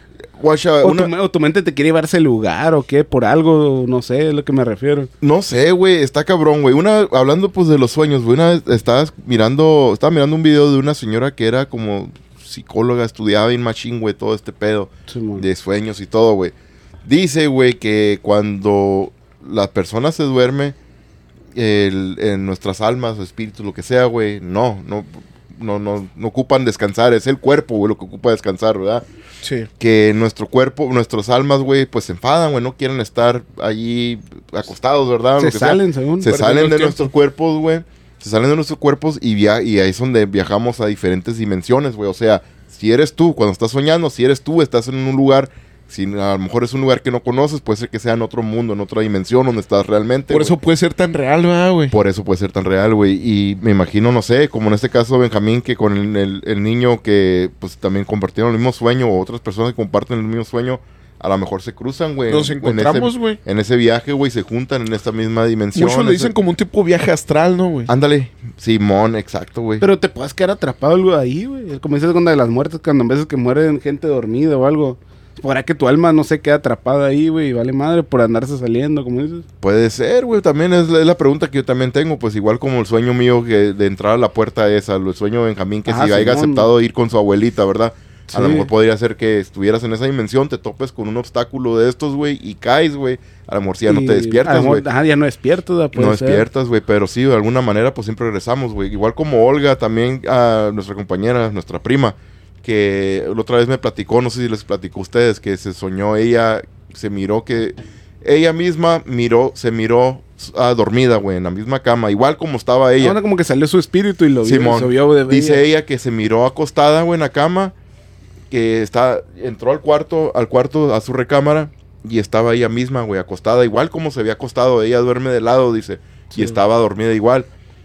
Guacha, O, una- tu, me- o tu mente te quiere llevar ese lugar o qué, por algo, no sé, es lo que me refiero. No sé, güey, está cabrón, güey. Una, hablando pues de los sueños, güey, una vez estabas mirando, estaba mirando un video de una señora que era como psicóloga, estudiaba bien machín, güey, todo este pedo de sueños y todo, güey. Dice, güey, que cuando la persona se duerme, el- en nuestras almas o espíritus, lo que sea, güey, no, no, no, no, no ocupan descansar, es el cuerpo, güey, lo que ocupa descansar, ¿verdad? Sí. que nuestro cuerpo, nuestras almas, güey, pues se enfadan, güey, no quieren estar allí acostados, ¿verdad? Lo Se que sea. salen, según. Se salen de nuestros cuerpos, güey. Se salen de nuestros cuerpos y, via y ahí es donde viajamos a diferentes dimensiones, güey. O sea, si eres tú, cuando estás soñando, si eres tú, estás en un lugar, si a lo mejor es un lugar que no conoces, puede ser que sea en otro mundo, en otra dimensión donde estás realmente. Por eso puede ser tan real, ¿verdad, güey? Por eso puede ser tan real, güey. Y me imagino, no sé, como en este caso Benjamín, que con el, el- el niño que pues también compartieron el mismo sueño, o otras personas que comparten el mismo sueño, a lo mejor se cruzan, güey. Nos en- en encontramos, güey. En ese viaje, güey, se juntan en esta misma dimensión. Muchos le ese- dicen como un tipo viaje astral, ¿no, güey? Ándale, Simón, exacto, güey. Pero te puedes quedar atrapado algo ahí, güey. Como dices con la de las muertes, cuando a veces que mueren gente dormida o algo. Podrá que tu alma no se quede atrapada ahí, güey, y vale madre por andarse saliendo, como dices. Puede ser, güey. También es la, es la pregunta que yo también tengo. Pues igual como el sueño mío que de entrar a la puerta esa, el sueño de Benjamín, que Ah, si haya aceptado ir con su abuelita, ¿verdad? A lo mejor podría ser que estuvieras en esa dimensión, te topes con un obstáculo de estos, güey, y caes, güey. A lo mejor sí ya no te despiertas, güey. Ajá, ya no despiertas. No ser. despiertas, güey, pero sí, de alguna manera, pues siempre regresamos, güey. Igual como Olga, también a nuestra compañera, nuestra prima, que la otra vez me platicó, no sé si les platicó a ustedes, que se soñó ella, se miró que ella misma miró, se miró ah, dormida, güey, en la misma cama, igual como estaba ella. Ahora como que salió su espíritu y lo vio. Simón, se vio de dice ella. ella que se miró acostada, güey, en la cama, que está, entró al cuarto, al cuarto, a su recámara, y estaba ella misma, güey, acostada, igual como se había acostado, ella duerme de lado, dice, Sí. y estaba dormida igual.